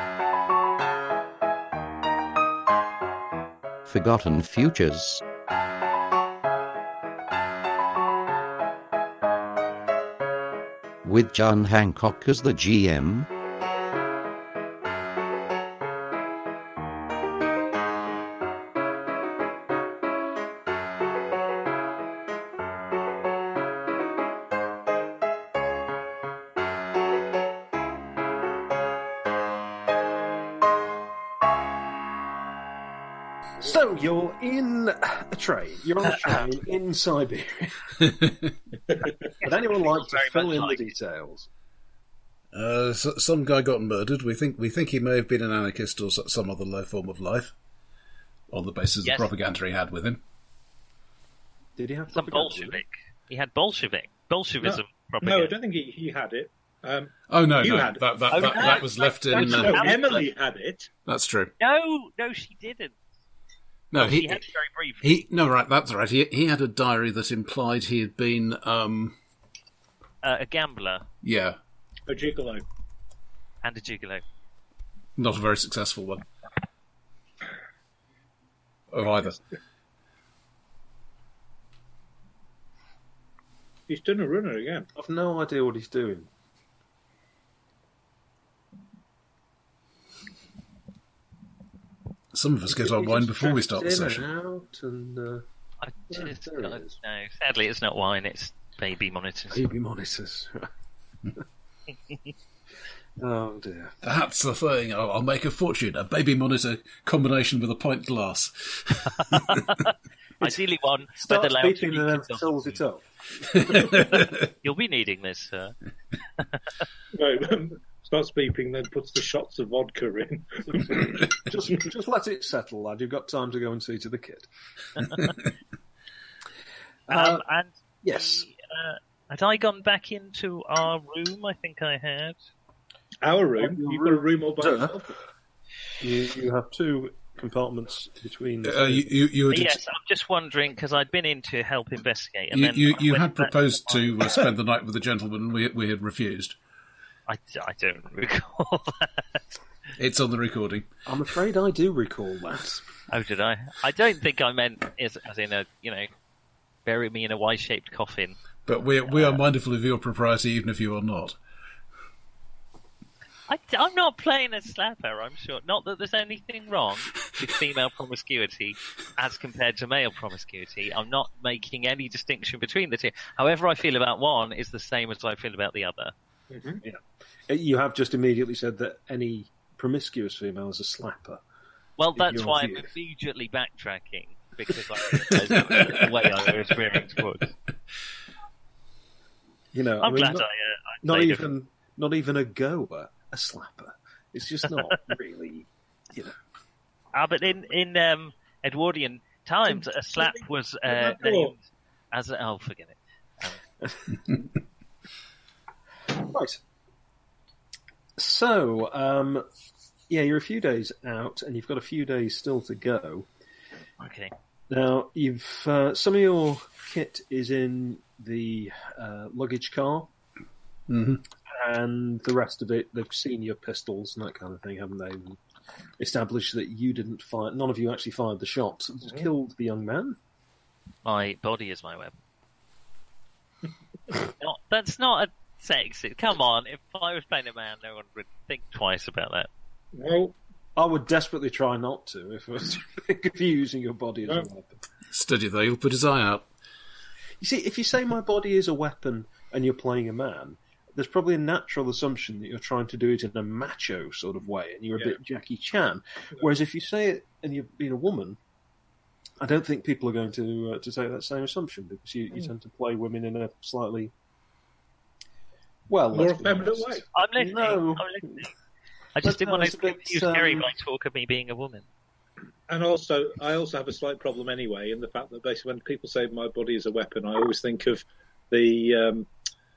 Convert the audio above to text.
Forgotten Futures. With John Hancock as the GM. So you're in a train. You're on a train in Siberia. Would anyone like to fill in the details? Uh, so, some guy got murdered. We think we think he may have been an anarchist or so- some other low form of life, on the basis of Yes. the propaganda he had with him. Did he have Some propaganda with him? Bolshevik. He had Bolshevik. Bolshevism No, I propaganda. don't think he, he had it. Um, Oh no, You no, had- that that, Oh, that, no, that was left in. no, Uh, no. Emily had it. that's true. No, no, she didn't. No, She he had it very brief. he no right. That's right. He he had a diary that implied he had been um Uh, a gambler yeah A gigolo. and a gigolo. not a very successful one of either. He's done a runner again. I've no idea what he's doing. Some of us get He our wine just before we start the drifts in session. and out and, uh, I Yeah, just there got- it is. no, sadly, it's not wine. It's baby monitors. baby monitors. oh dear. That's the thing. I'll, I'll make a fortune. A baby monitor combination with a pint glass. Ideally, one where the Starts loud beating and then speakers fills it up. are- You'll be needing this, sir. No, um, starts beeping, then puts the shots of vodka in. Just, just let it settle, lad. You've got time to go and see to the kid. Uh, um, and yes. we, uh, had I gone back into our room? I think I had. Our room. Your You've got a room all by Duh. yourself. You, you have two compartments between. the Uh, you, you, you were But yes, I'm just wondering because I'd been in to help investigate, and You, then you, I you went had back- proposed to uh, spend the night with the gentleman, and we, we had refused. I, I don't recall that. It's on the recording. I'm afraid I do recall that. Oh, did I? I don't think I meant as, as in a you know, bury me in a Y-shaped coffin. But we, we Uh, are mindful of your propriety, even if you are not. I, am not playing a slapper. I'm sure. Not that there's anything wrong with female promiscuity as compared to male promiscuity. I'm not making any distinction between the two. However, I feel about one is the same as I feel about the other. You have just immediately said that any promiscuous female is a slapper. Well, that's Your why view. I'm immediately backtracking because I realised the way I was veering towards. You know, I I'm mean, glad not, I, uh, I not played a- even not even a goer, a slapper. It's just not really. You know, Ah, but in in um, Edwardian times, a slap was uh, Isn't that cool? named as a, oh, forget it. right. So, um, yeah, you're a few days out, and you've got a few days still to go. Okay, Now, you've uh, some of your kit is in the uh, luggage car, Mhm. and the rest of it, they've seen your pistols and that kind of thing, haven't they? And established that you didn't fire, none of you actually fired the shots, It killed the young man. my body is my weapon. not, that's not a sexy. Come on, if I was playing a man, no one would think twice about that. Well, I would desperately try not to if I was if you're using your body as a No. weapon. Steady though, you'll put his eye out. You see, if you say my body is a weapon and you're playing a man, there's probably a natural assumption that you're trying to do it in a macho sort of way and you're a Yeah. bit Jackie Chan. Whereas if you say it and you're being a woman, I don't think people are going to uh, to take that same assumption because you, you tend to play women in a slightly well more let's be effeminate honest. way. I'm listening. No. I'm listening. I just But didn't want that's to a bit, confuse Terry um, by talk of me being a woman. And also, I also have a slight problem anyway in the fact that basically when people say my body is a weapon, I always think of the um,